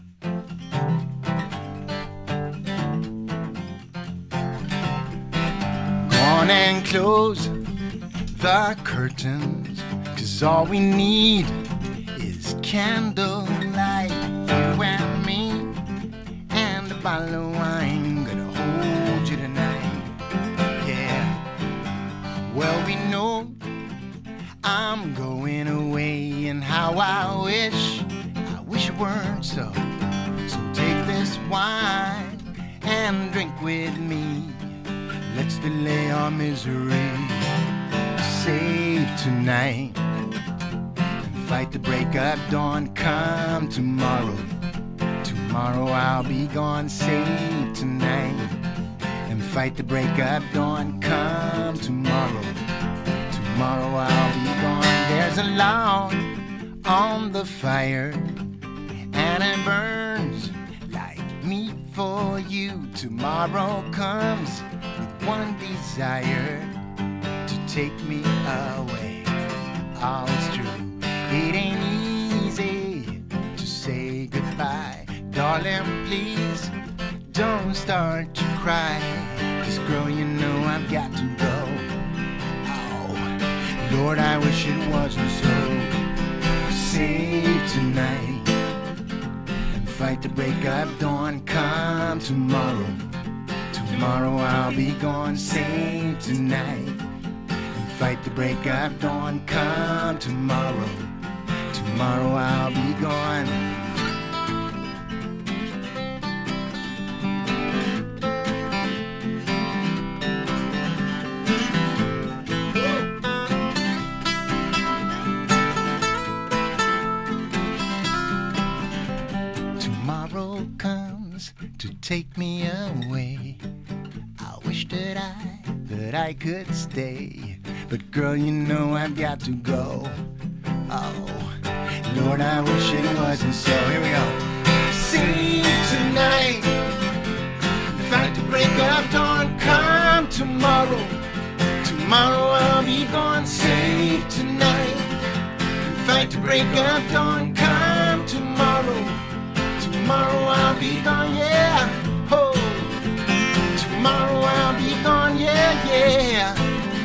Gone and close the curtains, cause all we need is candlelight. You and me, and a bottle of wine. Gonna hold you tonight, yeah. Well, we know I'm going away, and how I wish, I wish it weren't so. So take this wine and drink with me. Let's delay our misery. Save tonight. And fight the break of dawn. Come tomorrow. Tomorrow I'll be gone. Save tonight. And fight the break of dawn. Come tomorrow. Tomorrow I'll be gone. There's a log on the fire and it burns like meat for you. Tomorrow comes with one desire to take me away. All it's true, it ain't easy to say goodbye, darling. Please don't start to cry, 'cause girl, you know I've got to go. Oh, Lord, I wish it wasn't so. Save tonight and fight the break of dawn. Come tomorrow, tomorrow I'll be gone. Save tonight and fight the break of dawn. Come tomorrow, tomorrow I'll be gone. was to take me away. I wish that I that I could stay, but girl, you know I've got to go. Oh, Lord, I wish it wasn't so. Here we go. See you tonight, the fight to break of dawn. Come tomorrow, tomorrow I'll be gone. Save tonight, the fight to break of dawn. Come tomorrow, tomorrow I'll be gone. Yeah, oh. Tomorrow I'll be gone, yeah, yeah.